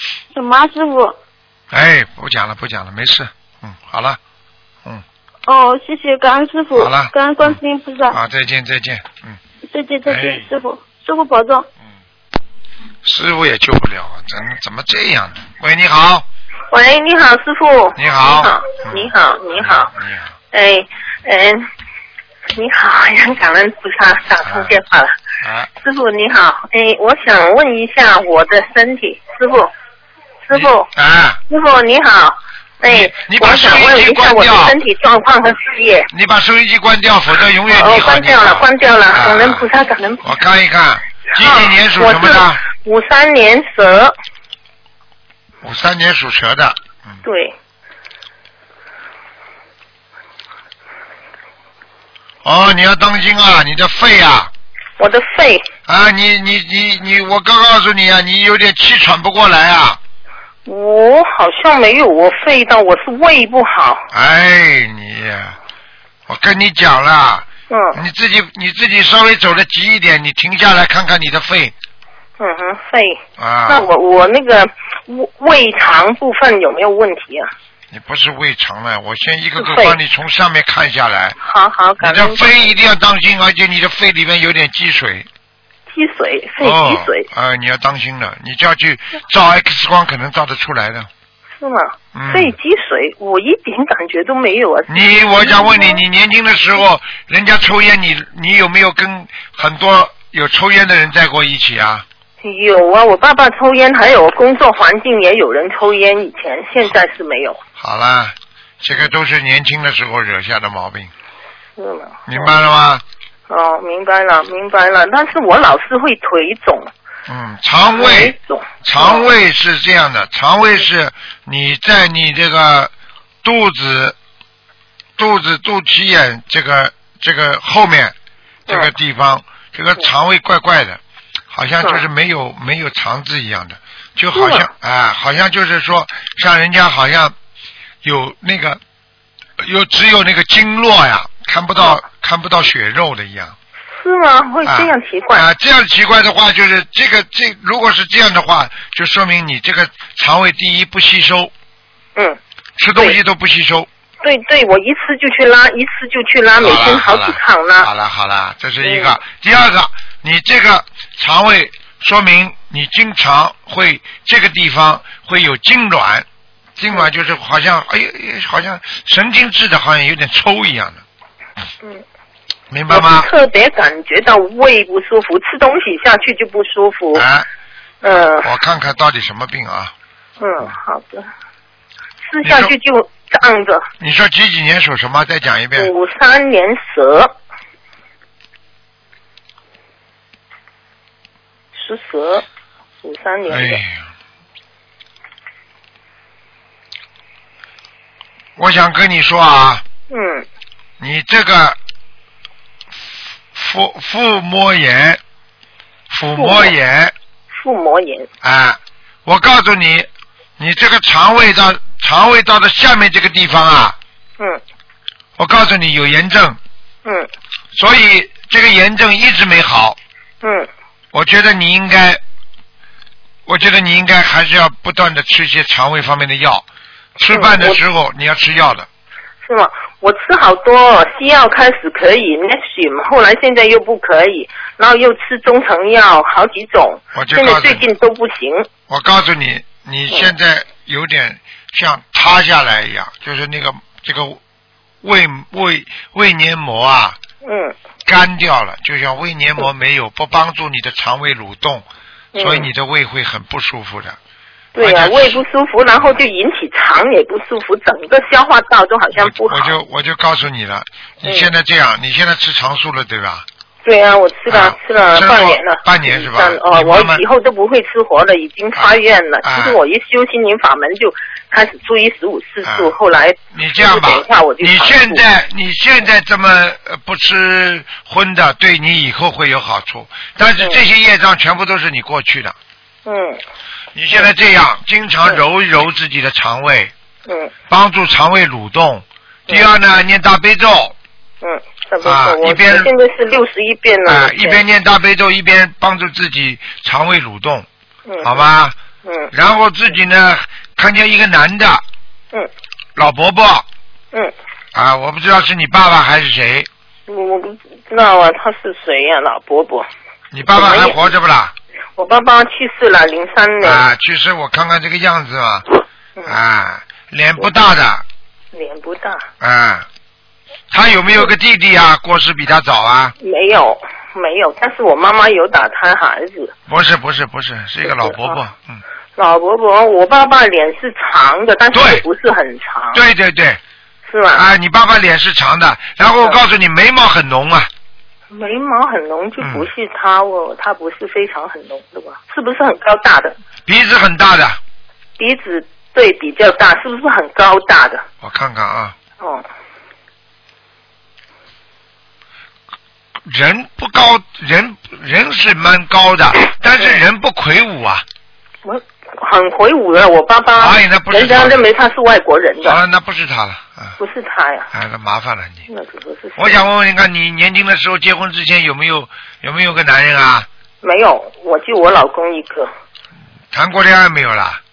什么啊师傅？哎，不讲了，不讲了，没事，嗯，好了，嗯，哦，谢谢，感恩师傅好了，感恩观世音菩萨，啊，再见，再见，嗯再见再见哎，师傅，师傅保重。嗯，师傅也救不了啊，怎怎么这样呢？喂，你好，喂，你好，师傅。你好你好，你好，你好。你好，哎，嗯，你好，很感恩菩萨打通电话了。啊，师傅你好，哎，我想问一下我的身体，师傅，师傅，你啊，师傅你好，哎，你你我把想收音问机一下关我掉的身体状况和事业。你把收音机关掉，否则永远哦你，好关你掉了，好关掉了，啊感恩菩萨，感恩菩萨。我看一看，几几年属什么啊我的是？五三年蛇，五三年属蛇的，嗯，对，哦，你要当心啊，你的肺啊，我的肺，啊，你你你你，我刚告诉你啊，你有点气喘不过来啊，我好像没有，我肺到我是胃不好。哎，你，我跟你讲了，嗯你自己你自己稍微走的急一点，你停下来看看你的肺嗯哼，肺。啊，那我我那个胃胃肠部分有没有问题啊？你不是胃肠了，我先一个个是肺帮你从上面看下来，好好，你感的恩肺一定要当心，而且你的肺里面有点积水，积水，肺哦积水、，啊、你要当心了，你就要去照 X 光，可能照得出来的。是吗？嗯肺积水，我一点感觉都没有啊。你，我想问你，你年轻的时候，人家抽烟，你你有没有跟很多有抽烟的人在过一起啊？有啊，我爸爸抽烟，还有工作环境也有人抽烟，以前现在是没有，好啦，这个都是年轻的时候惹下的毛病，是吗？明白了吗？哦，明白了，明白了。但是我老是会腿肿，嗯，肠腿胃，肿，肠胃是这样的，肠胃是你在你这个肚子、肚子、肚脐眼这个这个后面这个地方，这个肠胃怪怪的，好像就是没有没有肠子一样的，就好像啊，好像就是说像人家好像有那个有只有那个经络呀，看不到看不到血肉的一样。是吗？会这样奇怪？啊。啊，这样奇怪的话，就是这个这如果是这样的话，就说明你这个肠胃第一不吸收，嗯。吃东西都不吸收。对对，我一次就去拉，一次就去拉，每天好好了几场好拉。了好了，这是一个。第二个，你这个肠胃说明你经常会这个地方会有痉挛，痉挛就是好像哎呀，哎好像神经质的，好像有点抽一样的。嗯。明我白吗是？特别感觉到胃不舒服，吃东西下去就不舒服。啊，嗯我看看到底什么病啊？嗯，好的。吃下去你就胀着。你说几几年属什么？再讲一遍。五三年蛇，是蛇，五三年哎的。呀，我想跟你说啊，嗯你这个腹腹膜炎、腹膜炎，腹膜炎。啊，我告诉你，你这个肠胃道、肠胃道的下面这个地方啊，嗯我告诉你有炎症，嗯所以这个炎症一直没好。嗯我觉得你应该，我觉得你应该还是要不断的吃一些肠胃方面的药。吃饭的时候你要吃药嗯的，是吗？我吃好多西药，开始可以 Nexium，后来现在又不可以，然后又吃中成药好几种，我就现在告诉最你近都不行。我告诉你，你现在有点像痰塌下来一样，就是那个这个胃胃胃黏膜啊嗯干掉了，就像胃黏膜没有，不帮助你的肠胃蠕动，嗯所以你的胃会很不舒服的。对呀、而且胃不舒服，然后就引起肠也不舒服，整个消化道都好像不我好我。就我就告诉你了，你嗯现在这样，你现在吃长素了对吧？对呀、我吃了、啊吃了吃了半年了，半年是吧但哦你，我慢慢以后都不会吃活的，已经发愿了。啊其实我一修心灵法门就开始注意食五吃素，啊后来你这样吧就是等一下我，就你尝试现在你现在这么呃不吃荤的，对你以后会有好处。但是嗯这些业障全部都是你过去的。嗯你现在这样，经常揉一揉自己的肠胃，嗯帮助肠胃蠕动。嗯第二呢，念大悲咒嗯，差不多。啊我一边我现在是六十一遍了，啊，我一边念大悲咒，一边帮助自己肠胃蠕动，嗯好？吧？嗯然后自己呢，看见一个男的嗯老伯伯嗯，啊，我不知道是你爸爸还是谁，我我不知道啊，他是谁呀、老伯伯，你爸爸我没还有活着不啦？我爸爸去世了，零三年，啊，去世我看看这个样子嘛，嗯啊，脸不大的，脸不大，啊，他有没有个弟弟啊？过世比他早啊？没有没有，但是我妈妈有打胎孩子。不是不是不是，是一个老伯不是伯啊，嗯，老伯伯，我爸爸脸是长的，但对是不是很长，对对对，是吧？啊，你爸爸脸是长的，然后我告诉你眉毛很浓啊，眉毛很浓嗯就不是他哦，他不是非常很浓的吧？是不是很高大的？鼻子很大的，鼻子对比较大，是不是很高大的？我看看啊，哦，人不高，人人是蛮高的，但嗯是人不魁梧啊，我很魁梧的，我爸爸，哎那不是人家他认为他是外国人的，啊，那不是他了，啊，不是他呀。啊，那麻烦了你。那个不是谁我想问问你看，你年轻的时候结婚之前有没有有没有个男人啊？没有，我就我老公一个，谈过恋爱没有啦？